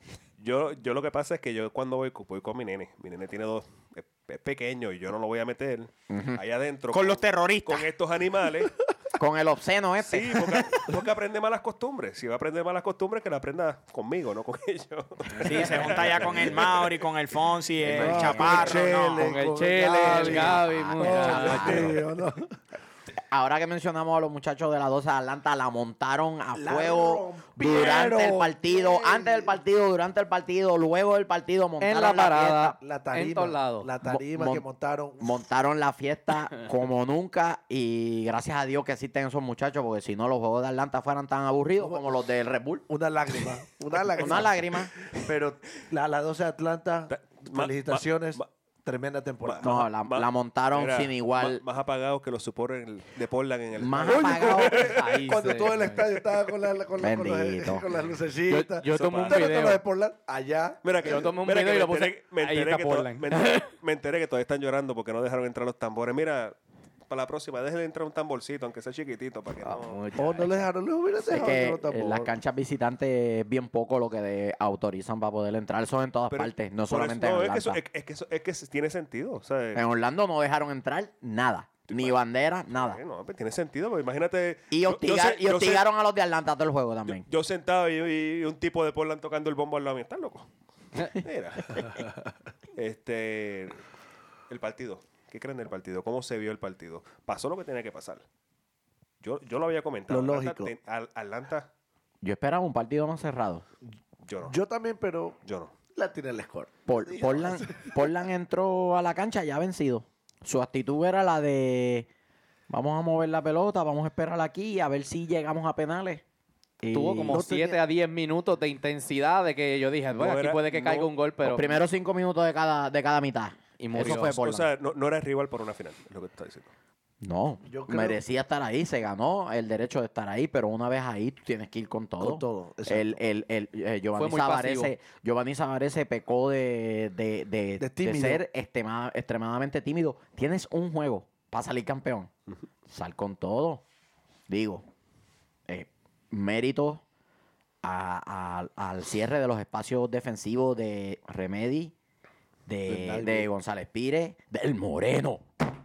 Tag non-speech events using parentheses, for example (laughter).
yo, yo lo que pasa es que yo cuando voy, voy con mi nene, mi nene tiene dos, es, es pequeño y yo no lo voy a meter allá adentro. Con los terroristas. Con estos (laughs) animales. Con el obsceno este. Sí, porque, porque aprende malas costumbres. Si va a aprender malas costumbres, que la aprenda conmigo, no con (laughs) ellos. Sí, se junta ya con el Mauri, con el Fonsi, el, Ah, Chaparro. pues, con el no. Chele, Con el Chele, con el Gaby, No, muchachos. tío, no. Ahora que mencionamos a los muchachos de la 12 de Atlanta, la montaron a La fuego rompieron, durante el partido, güey. antes del partido, durante el partido, luego del partido, montaron En la fiesta. parada, La en tarima. todos lados. La tarima Mon- que montaron. montaron la fiesta como nunca y gracias a Dios que existen esos muchachos porque si no los juegos de Atlanta fueran tan aburridos como los del Red Bull. Una lágrima. Una lágrima. Una lágrima. Pero la, la 12 de Atlanta, Ta- ma- felicitaciones. ma- tremenda temporada. Ma- No, la, ma- la montaron Era sin igual. ma- Más, apagados que los supporters de Portland en el. Más Oye, (laughs) apagado. Ahí (laughs) Cuando se- todo el estadio estaba con, la, con, la- con los- Bendito. con las Yo, lucecitas. yo tomé un ¿Ustedes no video. lo de Portland? Allá. Mira que Yo tomé un mira video que y lo me enteré- puse, Me ahí enteré, está que to- Portland. me (laughs) enteré- me enteré que todavía están llorando porque no dejaron entrar los tambores. Mira, para la próxima, déjenle entrar un tamborcito, aunque sea chiquitito, para que no. O Oh, no les dejaron, les hubiera Es dejado. que eh, no, tampoco. en las canchas visitantes es bien poco lo que de- autorizan para poder entrar. Eso es en todas Pero- partes, no por solamente eso- no, en es que Atlanta. eso, es, es que eso- es que eso tiene sentido. O sea, En Orlando no dejaron entrar nada. Ni bandera, nada. eh, no, pues, tiene sentido, porque imagínate. Y, yo- yo hostigar- sé- y yo sé- hostigaron a los de Atlanta todo el juego Yo, también. yo sentado y, y un tipo de Portland tocando el bombo al lado mío. ¿Estás loco? (laughs) Mira. este. El partido. ¿Qué creen del partido? ¿Cómo se vio el partido? Pasó lo que tenía que pasar. Yo, yo lo había comentado. Lo Atlanta lógico. ten- al- Atlanta, Yo esperaba un partido más cerrado. yo no. Yo, Yo también, pero no. la tiene el score. Por- Portland, Portland entró a la cancha ya vencido. Su actitud era la de vamos a mover la pelota, vamos a esperar aquí a ver si llegamos a penales. Y Tuvo como No 7 tenía- a 10 minutos de intensidad de que yo dije, bueno, No aquí era- puede que caiga no- un gol, los pero... primeros cinco minutos de cada, de cada mitad. Y murió. Eso fue O Portland. sea, no, no era rival por una final, es lo que está diciendo. (laughs) no, yo creo- merecía estar ahí, se ganó el derecho de estar ahí, pero una vez ahí tú tienes que ir con todo. Con todo, exacto. El, el, el, eh, Giovanni, muy pasivo. Savarese, Giovanni Savarese pecó de, de, de- De de tímido. ser extrema- extremadamente tímido. Tienes un juego para salir campeón. Sal con todo. Digo, eh, mérito a- a- al cierre de los espacios defensivos de Remedy, de, de González Pires, del Moreno.